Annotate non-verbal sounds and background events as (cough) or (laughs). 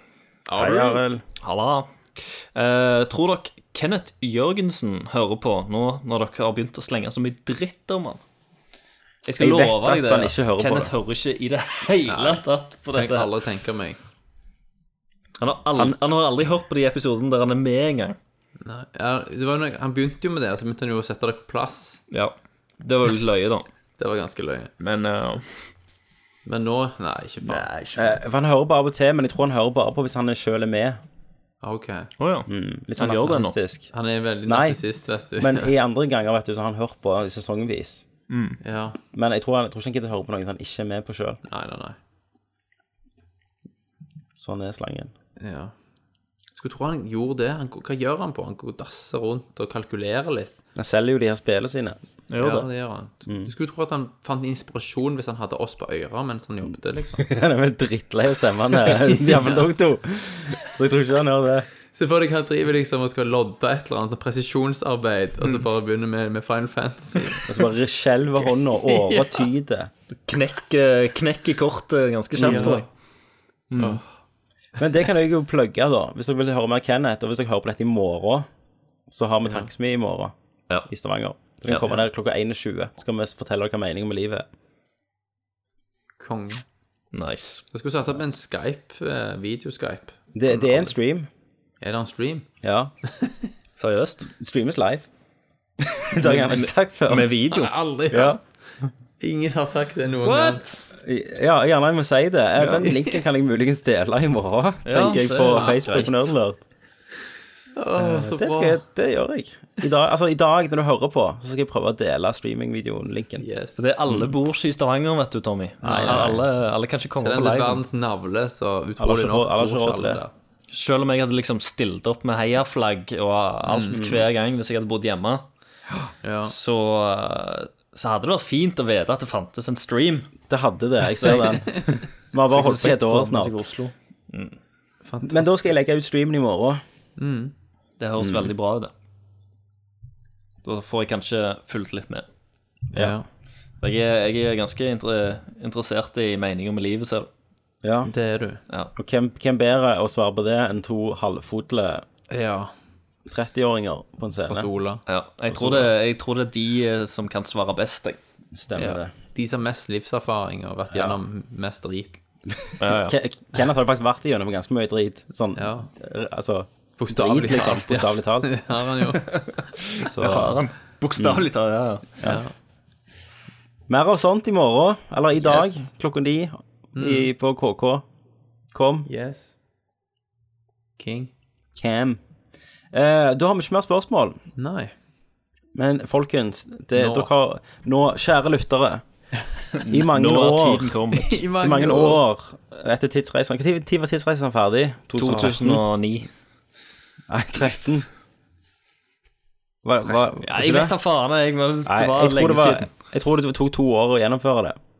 Hei, Arild. Halla. Eh, tror dere Kenneth Jørgensen hører på nå når dere har begynt å slenge så mye dritt om han? Jeg skal Jeg vet love deg at det. han ikke hører på Kenneth det. hører ikke i det hele tatt på Jeg dette. kan her. aldri tenke meg. Han har aldri, han, har aldri hørt på de episodene der han er med engang. Nei. Ja, det var jo noe, han begynte jo med det, så begynte han jo å sette dere på plass. Ja. Det var jo litt løye, da. Det var ganske løye. Men eh, Men nå Nei, ikke faen. Eh, for han hører bare av og til, men jeg tror han hører bare på hvis han sjøl er med. Ok. Å ja. Litt sånn Han gjør det nå. narsissistisk. Han er veldig Nei. narsissist, vet du. Men i andre ganger vet du, så har han hørt på sesongvis. Ja. Men jeg tror, han, jeg tror ikke han gidder høre på noe han ikke er med på sjøl. Nei, nei, nei. Sånn er slangen. Ja. Skulle tro han gjorde det. Han, hva gjør han på? Han går og dasser rundt og kalkulerer litt. Han selger jo de her spillene sine. (laughs) Jeg Ja, gjør det. det gjør han. Du skulle tro at han fant inspirasjon hvis han hadde oss på øra mens han jobbet, (laughs) liksom. Han er vel drittlei av (laughs) stemmene, jævla dere to. Så jeg tror ikke han hører det. Se for deg han driver liksom og skal lodde et eller annet sånn presisjonsarbeid, og så bare begynner med, med Final Fantasy. Og så bare skjelver hånda over tydet. Knekker knekker kortet ganske kjapt, tror jeg. Men det kan jeg jo plugge, da. Hvis dere vil høre mer Kenneth, og hvis dere hører på dette i morgen, så har vi Tanksmi i morgen Ja. i Stavanger. Så kan vi komme ned klokka 21, så skal vi fortelle dere hva meningen med livet er. Konge. Nice. Så skulle vi satt opp en Skype, eh, videoskype. Det, det er en stream. Er det en stream? Ja. (laughs) Seriøst? Streames (laughs) live. Det har jeg gjerne sagt før. Med video? Aldri Ja. Ingen har sagt det noen gang. What? Ja, gjerne jeg må si det. Eh, Den linken kan jeg muligens dele i morgen, tenker jeg, det på er Facebook på Nerdlert. Åh, så Det, skal jeg, det gjør jeg. I dag, altså, I dag, når du hører på, så skal jeg prøve å dele streamingvideoen, linken. Yes. Det er alle bor ikke i Stavanger, vet du, Tommy. alle, alle kan ikke komme Den på er live. verdens navle, så Alle har utrolig ikke nok råd- alle har ikke bor råd ikke til alle det. der. Selv om jeg hadde liksom stilt opp med heiaflagg og alt hver gang hvis jeg hadde bodd hjemme, Mm. Ja. så, så hadde det vært fint å vite at det fantes en stream. Det hadde det, jeg ser (laughs) den. Vi har bare holdt på i et år snart. Men da skal jeg legge ut streamen i morgen. Det høres veldig bra ut. det. Da får jeg kanskje fulgt litt med. Ja. Jeg er, jeg er ganske inter interessert i meninger med livet selv. Ja. Det er du. Og hvem, hvem bedre å svare på det enn to halvfotle Ja. 30-åringer på en Og scene? Sola. Ja, jeg, tror det, jeg tror det er de eh, som kan svare best, jeg. Stemmer det. De som har mest livserfaring og har vært gjennom mest drit. Ke- Kenneth har faktisk vært igjennom ganske mye drit. Sånn Ja. eh, altså Bokstavelig Drit, liksom, talt. bokstavelig talt. (laughs) Det har han jo. så, Bokstavelig talt, ja. ja. Mer av sånt i morgen, eller i dag, Yes. klokken ni i, på KK. Kom. Yes. King. Cam. Eh, da har vi ikke mer spørsmål. Nei. Men folkens, det, Nå. dere har nå, kjære lyttere I mange Nå er år tiden (laughs) kommet. (laughs) I I mange år etter tidsreisen Når tid var tidsreisen ferdig? 2000? 2009. Nei, 13 hva, hva, Ja, jeg vet da faen, jeg. Men det Nei, var jeg tror lenge det var siden. Jeg tror det tok to år å gjennomføre det